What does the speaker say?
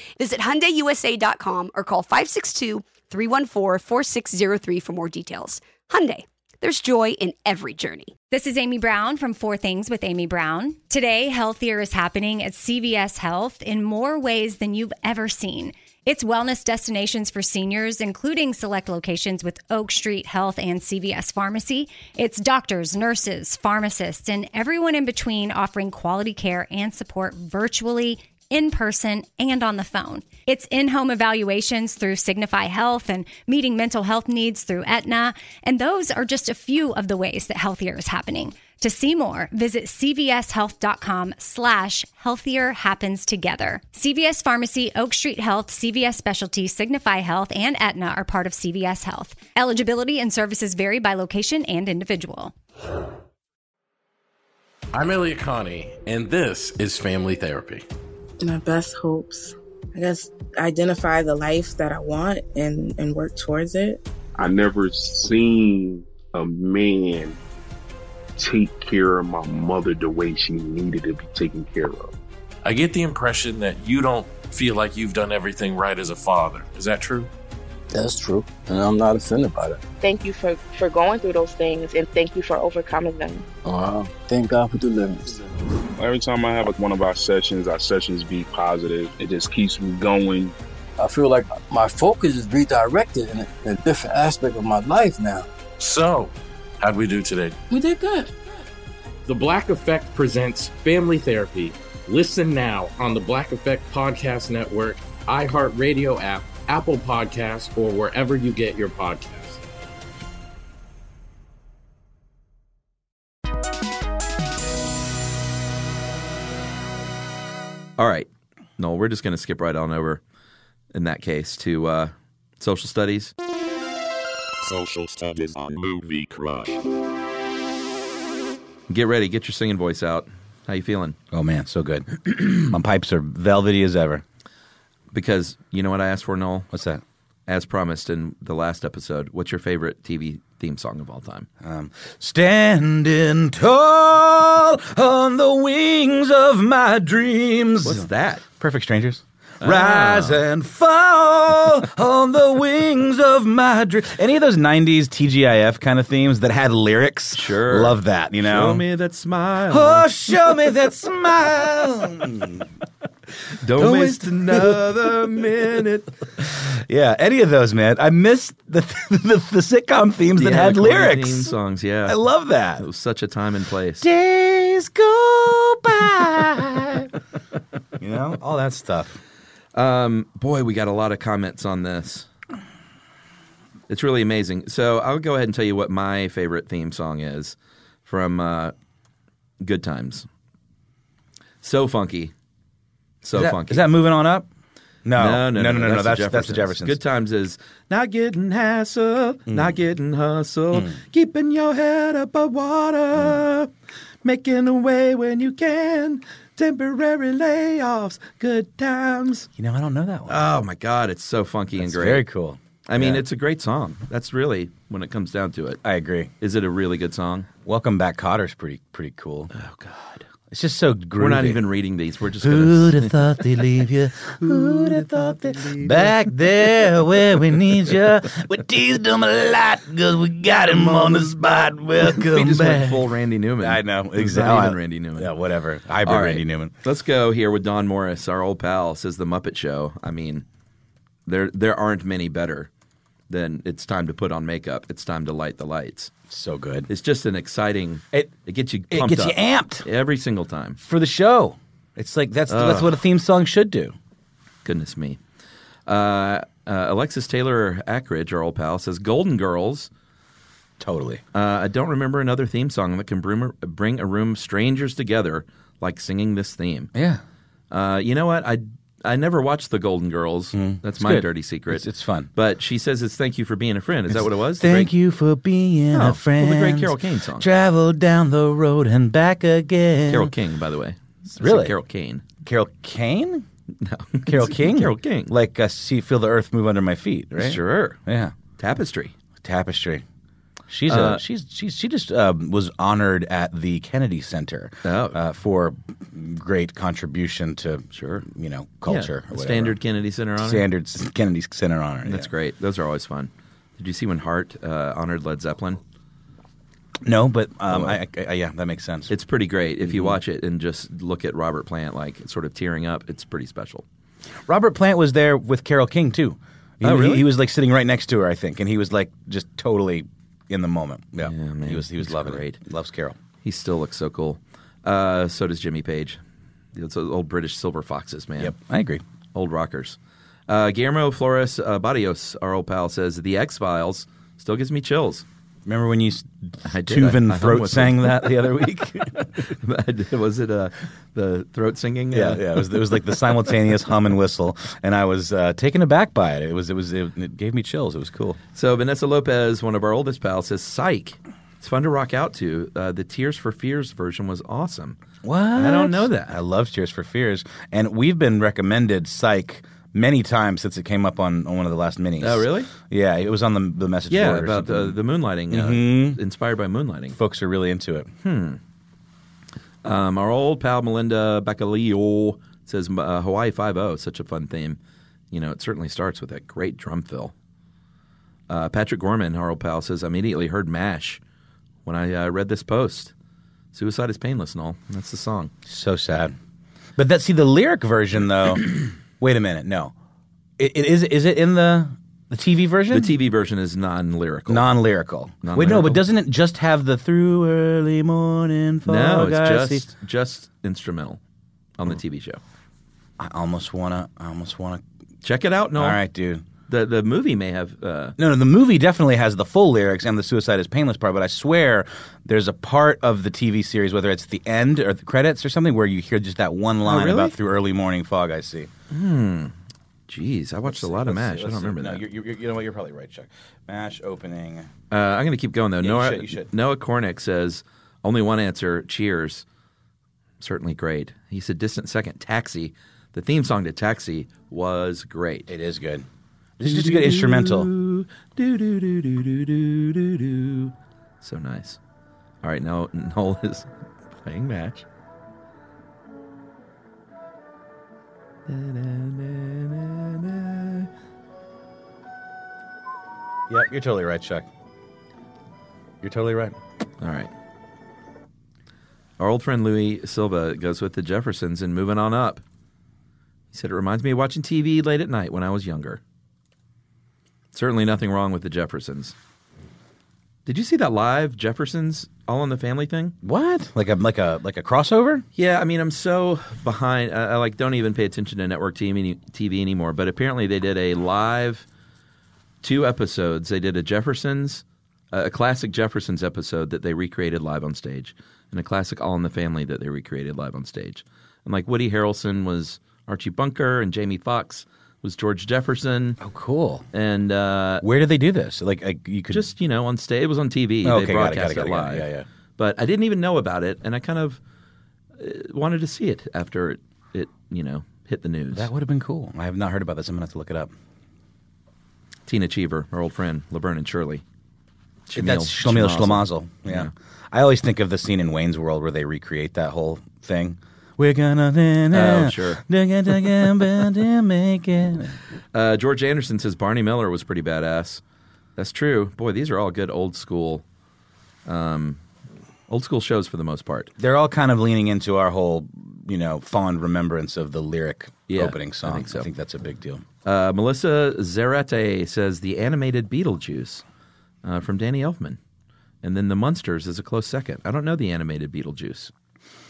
Visit HyundaiUSA.com or call 562 314 4603 for more details. Hyundai, there's joy in every journey. This is Amy Brown from Four Things with Amy Brown. Today, healthier is happening at CVS Health in more ways than you've ever seen. It's wellness destinations for seniors, including select locations with Oak Street Health and CVS Pharmacy. It's doctors, nurses, pharmacists, and everyone in between offering quality care and support virtually in person and on the phone. It's in home evaluations through Signify Health and meeting mental health needs through Aetna. And those are just a few of the ways that Healthier is happening. To see more, visit cvshealth.com slash healthier happens together. CVS Pharmacy, Oak Street Health, CVS Specialty, Signify Health, and Aetna are part of CVS Health. Eligibility and services vary by location and individual. I'm Elliot Connie, and this is Family Therapy. my best hopes. I guess identify the life that I want and, and work towards it. I never seen a man take care of my mother the way she needed to be taken care of. I get the impression that you don't feel like you've done everything right as a father. Is that true? That's true. And I'm not offended by that. Thank you for, for going through those things and thank you for overcoming them. Wow. Thank God for deliverance. Every time I have one of our sessions, our sessions be positive. It just keeps me going. I feel like my focus is redirected in a, a different aspect of my life now. So, how'd we do today? We did good. The Black Effect presents Family Therapy. Listen now on the Black Effect Podcast Network, iHeartRadio app, Apple Podcasts, or wherever you get your podcasts. All right. No, we're just going to skip right on over in that case to uh, social studies. Social studies on Movie Crush. Get ready. Get your singing voice out. How you feeling? Oh man, so good. My pipes are velvety as ever. Because you know what I asked for, Noel? What's that? As promised in the last episode, what's your favorite TV theme song of all time? Um, standing tall on the wings of my dreams. What's that? Perfect strangers. Ah. Rise and fall on the wings of my dream. Any of those '90s TGIF kind of themes that had lyrics? Sure. love that. You know, Show me that smile. Oh, show me that smile. Don't, Don't waste waste- another minute. yeah, any of those, man. I miss the the, the sitcom themes that Yeah, had the corny Theme lyrics. songs, yeah. I love that. it was such a time and place. Days go by. you know, all that stuff. Boy, we got a lot of comments on this. It's really amazing. So I'll go ahead and tell you what my favorite theme song is from uh, Good Times. So funky, so is that, funky. is that moving on up? no, Oh, No, no, no, no, no, That's, that's the Jeffersons. Mm. Good times is not getting hassled, not getting hustled, keeping your head above Mm. water, making a way when you can. Temporary layoffs, good times. You know, I don't know that one. Oh my God, it's so funky and It's great. very cool. I mean, Yeah. it's a great song. That's really when it comes down to it. I agree. Is it a really good song? Welcome back, Cotter's pretty pretty cool. Oh God, It's just so groovy. we're not even reading these. We're just gonna. Who'd have thought they'd leave you? Who'd have thought they'd back there where we need you? We teased them a lot because we got him on the spot. Welcome we just back. went full Randy Newman. I know It was not exactly. even Randy Newman. Yeah, whatever. I've All right. Randy Newman. Let's go here with Don Morris, our old pal. Says the Muppet Show. I mean, there there aren't many better than it's time to put on makeup. It's time to light the lights. So good. It's just an exciting. It- it gets you it pumped gets up you amped every single time. for the show. It's like that's that's what a theme song should do. Goodness me. Uh, uh, Alexis Taylor Ackridge, our old pal, says Golden Girls. Totally. Uh, I don't remember another theme song that can bring, bring a room of strangers together like singing this theme. Yeah. Uh, you know what? I I never watched The Golden Girls. That's my good. dirty secret. Mm. It's- it's fun. But she says it's "Thank you for being a friend." Is that what it was? The Thank great- you for being Oh, well, a the friend. great Carole Kane song. Travel down the road and back again. Carol King, by the way. I said Really? Carol Kane. Carol Kane? No, Carol King? Carol King. Like uh, see, feel the earth move under my feet, right? Sure. Yeah. Tapestry. Tapestry. She's Uh, a, she's she's she just um, was honored at the Kennedy Center Oh. uh, for great contribution to sure you know culture Yeah. or whatever. Standard Kennedy Center honor. standard Kennedy Center honor. That's yeah. great. Those are always fun. Did you see when Hart uh, honored Led Zeppelin? No, but um, Oh, I, I, I- yeah, that makes sense. It's pretty great if you Mm-hmm. watch it and just look at Robert Plant like sort of tearing up. It's pretty special. Robert Plant was there with Carol King too. He, Oh, really? he, he was like sitting right next to her, I think, and he was like just totally in the moment. Yeah, man, he was he was he's loving great. it. Loves Carol. He still looks so cool. Uh, so does Jimmy Page. It's those old British silver foxes, man. Yep, I agree. Old rockers. Uh, Guillermo Flores uh, Barrios, our old pal, says the X Files still gives me chills. Remember when you s- I did. Tuvin I- I hung throat with sang that the other week? was it uh, the throat singing? Uh, yeah, yeah. It was, it was like the simultaneous hum and whistle, and I was uh, taken aback by it. It was it was it, it gave me chills. It was cool. So Vanessa Lopez, one of our oldest pals, says Psych. It's fun to rock out to. Uh, the Tears for Fears version was awesome. What? I don't know that. I love Tears for Fears, and we've been recommended Psych many times since it came up on, on one of the last minis. Oh, really? Yeah, it was on the the message Yeah, board. or about the, something. the moonlighting, Mm-hmm. uh, inspired by moonlighting. folks are really into it. Um, our old pal Melinda Bacalio says uh, Hawaii Five O, such a fun theme. You know, it certainly starts with that great drum fill. Uh, Patrick Gorman, Harold Powell, says, I immediately heard MASH when I uh, read this post. Suicide is painless and all. That's the song. So sad. But that see the lyric version though. wait a minute, no. It, it is is it in the the TV version? The TV version is non-lyrical. Non-lyrical. Wait, no, Non-lyrical. but doesn't it just have the through early morning fog? No, oh, I it's see- just just instrumental on the TV show. I almost wanna. I almost wanna. Check it out. No, All right, dude. The the movie may have. Uh, No, no, the movie definitely has the full lyrics and the suicide is painless part, but I swear there's a part of the TV series, whether it's the end or the credits or something, where you hear just that one line Oh, really? about through early morning fog. I see. hmm. Jeez, I watched a lot of Mash. Let's see, I let's don't see. remember No, that. You're, you're- you know what? You're probably right, Chuck. Mash opening. Uh, I'm going to keep going though. Yeah, you Noah, should, you should. Noah Cornick says only one answer. Cheers. Certainly great. He said distant second. Taxi. The theme song to Taxi was great. It is good. This is just a good instrumental. Do, do, do, do, do, do, do, do. So nice. All right, now Noel is playing Mash. Yep, you're totally right, Chuck. You're totally right. All right. Our old friend Louis Silva goes with the Jeffersons and moving on up. He said it reminds me of watching TV late at night when I was younger. Certainly nothing wrong with the Jeffersons. Did you see that live Jeffersons All in the Family thing? What? Like a like a like a crossover? Yeah, I mean, I'm so behind. I, I like don't even pay attention to network TV, TV anymore. But apparently, they did a live two episodes. They did a Jeffersons, a classic Jeffersons episode that they recreated live on stage, and a classic All in the Family that they recreated live on stage. And like Woody Harrelson was Archie Bunker, and Jamie Foxx was George Jefferson. Oh, cool. And uh, Where did they do this? Like, like you could just you know on stage it was on TV Okay, got they it, broadcast got it, got it, got live it. Yeah, yeah. but I didn't even know about it and I kind of uh, wanted to see it after it, it you know hit the news that would have been cool. I have not heard about this. I'm gonna have to look it up. Tina Cheever our old friend Laverne and Shirley That's Shlemiel Schlemazel. Yeah. I always think of the scene in Wayne's World where they recreate that whole thing. We're gonna Oh, sure. make it. uh, George Anderson says Barney Miller was pretty badass that's true boy these are all good old school um, old school shows for the most part They're all kind of leaning into our whole, you know, fond remembrance of the lyric Yeah, opening I song. think so. that's a big deal. uh, Melissa Zarate says the animated Beetlejuice uh, from Danny Elfman. And then the Munsters is a close second. I don't know the animated Beetlejuice.